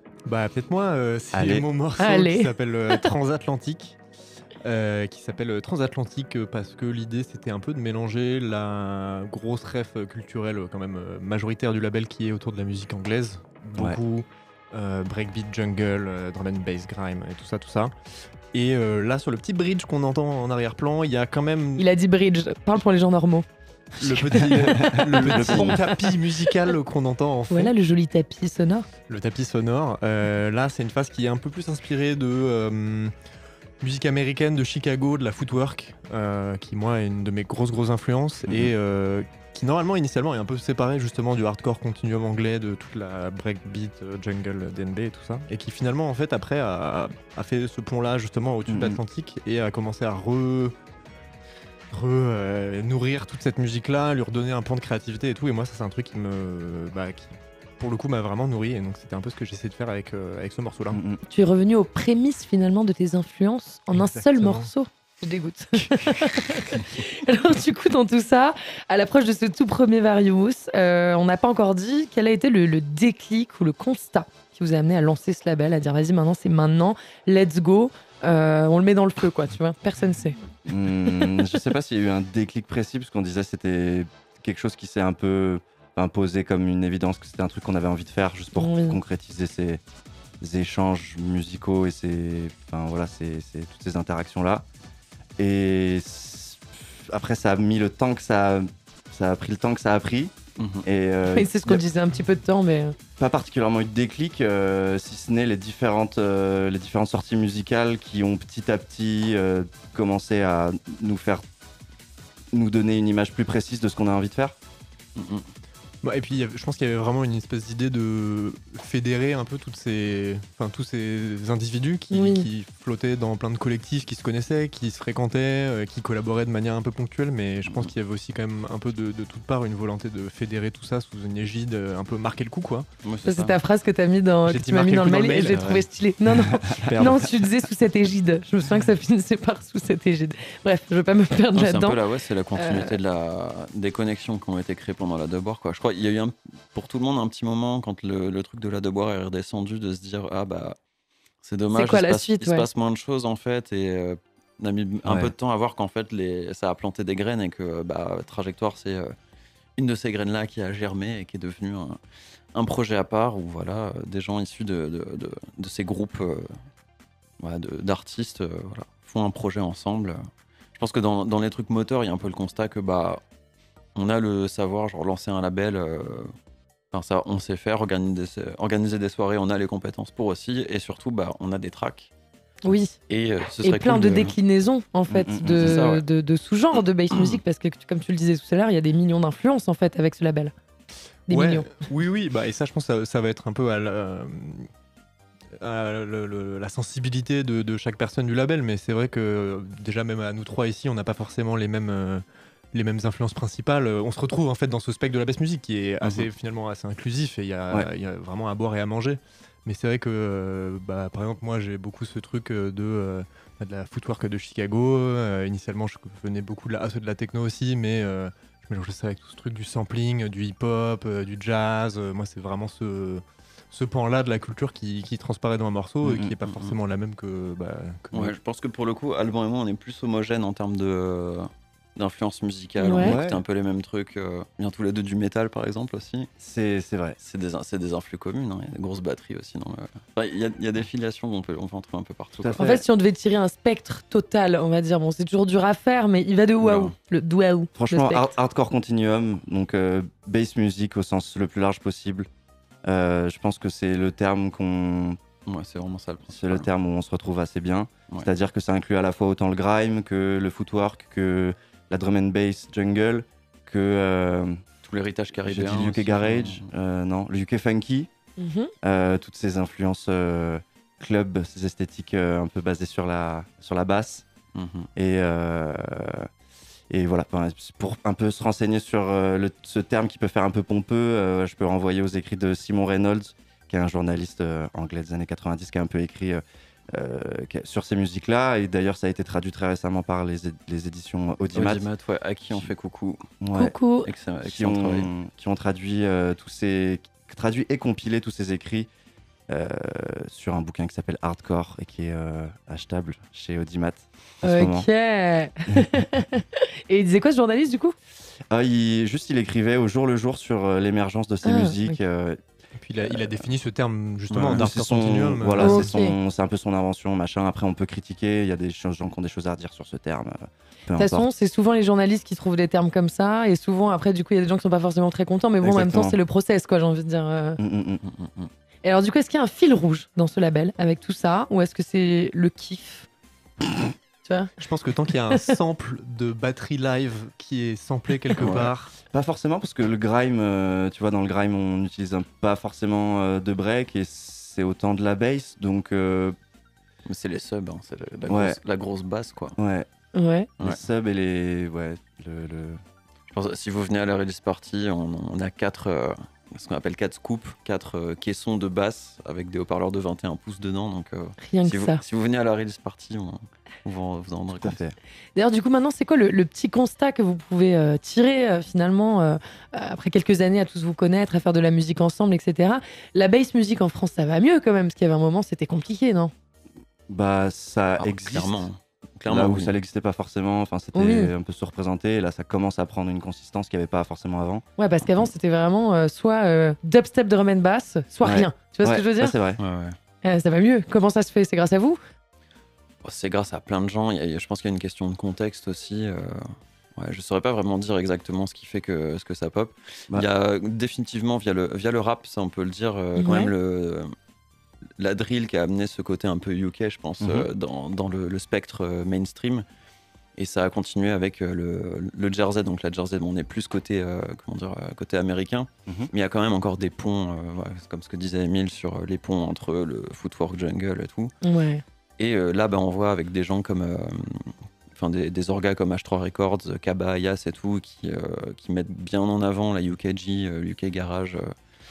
Bah peut-être moi, euh, c'est Allez. mon morceau Allez. qui s'appelle euh, Transatlantique. Euh, qui s'appelle euh, Transatlantique euh, parce que l'idée c'était un peu de mélanger la grosse ref culturelle quand même majoritaire du label qui est autour de la musique anglaise. Beaucoup euh, breakbeat jungle, euh, drum and bass grime et tout ça, tout ça. Et euh, là sur le petit bridge qu'on entend en arrière-plan, il y a quand même Il a dit bridge. Parle pour les gens normaux. le petit, le petit tapis musical qu'on entend en fond. Voilà le joli tapis sonore. Le tapis sonore. Euh, là, c'est une phase qui est un peu plus inspirée de euh, musique américaine de Chicago, de la footwork, euh, qui moi est une de mes grosses grosses influences Mhm. et euh, qui normalement initialement est un peu séparée justement du hardcore continuum anglais, de toute la breakbeat, euh, jungle, DNB et tout ça, et qui finalement en fait après a, a fait ce pont-là justement au-dessus de Mhm. l'Atlantique et a commencé à re re, euh, nourrir toute cette musique là, lui redonner un pan de créativité et tout. Et moi, ça, c'est un truc qui me, bah, qui, pour le coup, m'a vraiment nourri. Et donc, c'était un peu ce que j'essaie de faire avec, euh, avec ce morceau-là. Mm, mm. Tu es revenu aux prémices finalement de tes influences en un seul morceau. Je dégoûte. Alors du coup, dans tout ça, à l'approche de ce tout premier Various, euh, on n'a pas encore dit quel a été le, le déclic ou le constat qui vous a amené à lancer ce label, à dire vas-y maintenant c'est maintenant, let's go, Euh, on le met dans le feu quoi, tu vois, personne sait. Hmm, je sais pas s'il y a eu un déclic précis, parce qu'on disait que c'était quelque chose qui s'est un peu imposé comme une évidence, que c'était un truc qu'on avait envie de faire juste pour Oui. concrétiser ces, ces échanges musicaux et ces, enfin, voilà, ces, ces- toutes ces interactions-là. Et après, ça a mis le temps que ça a, ça a pris le temps que ça a pris. Mhm. Et, euh, Et c'est ce qu'on disait un petit peu de temps, mais euh, pas particulièrement eu de déclic, euh, si ce n'est les différentes, euh, les différentes sorties musicales qui ont petit à petit euh, commencé à nous faire nous donner une image plus précise de ce qu'on a envie de faire. Mhm. Bah, et puis, il y avait- je pense qu'il y avait vraiment une espèce d'idée de fédérer un peu toutes ces, enfin, tous ces individus qui, Oui. qui flottaient dans plein de collectifs, qui se connaissaient, qui se fréquentaient, euh, qui collaboraient de manière un peu ponctuelle. Mais je pense qu'il y avait aussi quand même un peu de, de toute part une volonté de fédérer tout ça sous une égide euh, un peu marquer le coup, quoi. Ouais, ça c'est ta phrase que t'as mis dans, que tu m'as mis dans le mail, dans le et j'ai ouais. trouvé stylé. Non non, non, tu disais sous cette égide. Je me souviens que ça finissait par sous cette égide. Bref, je veux pas me perdre Non, c'est un là-dedans. peu là, ouais, c'est la continuité de la... des connexions qui ont été créées pendant la devoir. Quoi. Je crois qu'il y a eu un... pour tout le monde un petit moment quand le, le truc de la devoir est redescendu de se dire ah bah c'est dommage, quoi il, se la passe, suite, il se ouais. passe moins de choses en fait et euh, on a mis un Ouais. peu de temps à voir qu'en fait les... ça a planté des graines et que bah, trajectoire c'est euh, une de ces graines là qui a germé et qui est devenue un, un projet à part où voilà des gens issus de, de, de- de ces groupes euh, voilà, d'artistes euh, voilà, font un projet ensemble. Je pense que dans, dans les trucs moteurs, il y a un peu le constat que bah on a le savoir, genre lancer un label, euh, enfin ça on sait faire, organiser, organiser des soirées, on a les compétences pour aussi, et surtout bah on a des tracks. Oui. Et euh, ce et serait plein cool de déclinaisons en fait Mm, mm, mm, de, c'est ça, ouais. de, de sous-genres de bass music parce que comme tu le disais tout à l'heure il y a des millions d'influences en fait avec ce label des Ouais, millions Oui, oui, bah, et ça, je pense que ça, ça va être un peu à la, à le- le- la sensibilité de, de chaque personne du label, mais c'est vrai que euh, déjà, même à nous trois ici, on n'a pas forcément les mêmes. euh, les mêmes influences principales. Euh, On se retrouve en fait dans ce spectre de la bass music qui est assez finalement assez inclusif et il y, a- Ouais. il y a vraiment à boire et à manger. Mais c'est vrai que, euh, bah, par exemple, moi j'ai beaucoup ce truc euh, de, euh, de la footwork de Chicago. Euh, initialement, je venais beaucoup de la, de la techno aussi, mais je mélangeais ça avec tout ce truc du sampling, du hip-hop, du jazz. Moi, c'est vraiment ce, ce pan-là de la culture qui, qui transparaît dans un morceau et Mhm, qui n'est pas mhm. forcément la même que. Bah, que Ouais, je pense que pour le coup, Alban et moi, on est plus homogènes en termes de d'influence musicale. Ouais. On Ouais. écoute un peu les mêmes trucs. euh, bien tous les deux du métal, par exemple, aussi. C'est c'est vrai. C'est des, c'est des influx communes. hein. Il y a des grosses batteries aussi. euh. Enfin, Il y, a, il y a des filiations qu'on peut, on peut en trouver un peu partout. En fait si on devait tirer un spectre total on va dire bon c'est toujours dur à faire mais il va de où à Oula. où? Le où Franchement, le spectre? hard- hardcore continuum, donc euh, bass music au sens le plus large possible. Euh, je pense que c'est le terme qu'on, Ouais, c'est vraiment ça le c'est principal. le terme où on se retrouve assez bien. Ouais. C'est-à-dire que ça inclut à la fois autant le grime que le footwork, que la drum and bass jungle, que euh, Tout l'héritage j'ai caribéen. dit le UK aussi, garage, euh, non, le UK funky, Mhm. euh, toutes ces influences euh, club, ces esthétiques euh, un peu basées sur la sur la basse. mhm. Et, euh, Et voilà, pour un peu se renseigner sur euh, le- ce terme qui peut faire un peu pompeux, euh, je peux renvoyer aux écrits de Simon Reynolds, qui est un journaliste euh, anglais des années 90, qui a un peu écrit euh, sur ces musiques-là. Et d'ailleurs, ça a été traduit très récemment par les, les éditions Audimat, Audimat, ouais, à qui on fait coucou. ouais, Coucou. Excellent, qui, excellent ont, qui ont traduit euh, tous ces traduit et compilé tous ces écrits euh, sur un bouquin qui s'appelle Hardcore et qui est euh, achetable chez Audimat en ce moment. Ok. Et il disait quoi ce journaliste du coup? Ah, il, juste, il écrivait au jour le jour sur l'émergence de ces Ah, musiques. Et puis il a, il a défini ce terme justement Ouais, c'est continuum. Voilà, Ok. c'est un peu son invention, machin. Après, on peut critiquer. Il y a des gens qui ont des choses à redire sur ce terme. euh, De toute façon, c'est souvent les journalistes qui trouvent des termes comme ça, et souvent après, du coup, il y a des gens qui sont pas forcément très contents, mais bon, en même temps, c'est le process, quoi, j'ai envie de dire. euh. Mm, mm, mm. Mm, mm, mm. Et alors, du coup, est-ce qu'il y a un fil rouge dans ce label avec tout ça, ou est-ce que c'est le kiff Tu vois Je pense que tant qu'il y a un sample de batterie live qui est samplé quelque Ouais. part, Pas forcément, parce que le grime, euh, tu vois, dans le grime, on n'utilise pas forcément euh, de break et c'est autant de la bass. Donc, euh, Mais c'est les subs, hein, c'est la, Ouais. grosse, la grosse basse quoi. ouais, Ouais. les Ouais. subs et les. Ouais, le. le- Je pense que si vous venez à la release party, on, on a quatre, euh, ce qu'on appelle quatre scoops, quatre euh, caissons de basse avec des haut-parleurs de 21 pouces dedans. Donc euh, Rien si, que vous, ça. si vous venez à la release party, on, on va vous en à compte. D'ailleurs, du coup, maintenant, c'est quoi le, le petit constat que vous pouvez euh, tirer euh, finalement euh, après quelques années à tous vous connaître, à faire de la musique ensemble, etc. La bass music en France, ça va mieux quand même, parce qu'il y avait un moment, c'était compliqué, non? Bah, ça Ah, existe. Clairement. Clairement, là où oui. ça n'existait pas forcément, enfin c'était Oui. un peu sous-représenté, et là ça commence à prendre une consistance qu'il n'y avait pas forcément avant. Ouais, parce qu'avant, c'était vraiment euh, soit euh, dubstep de drum and bass, soit Ouais. rien. Tu vois ce que je veux dire? C'est vrai. Ouais, ouais. Euh, Ça va mieux. Comment ça se fait? C'est grâce à vous? Oh, C'est grâce à plein de gens. Il y a- il y a- je pense qu'il y a une question de contexte aussi. euh, Ouais, je saurais pas vraiment dire exactement ce qui fait que, ce que ça pop. Bah. Il y a définitivement via le, via le rap, ça on peut le dire, euh, quand Ouais. même le, la drill qui a amené ce côté un peu UK, je pense, Mhm. euh, dans, dans le, le spectre euh, mainstream. Et ça a continué avec euh, le, le jersey. Donc la jersey, bon, on est plus côté, euh, comment dire, côté américain. Mhm. Mais il y a quand même encore des ponts, euh, comme ce que disait Emile, sur les ponts entre le footwork jungle et tout. Ouais. Et euh, là, bah, on voit avec des gens comme. euh, Enfin, des, des orgas comme H3 Records, Kaba, Yas et tout, qui, euh, qui mettent bien en avant la UKG, euh, UK Garage.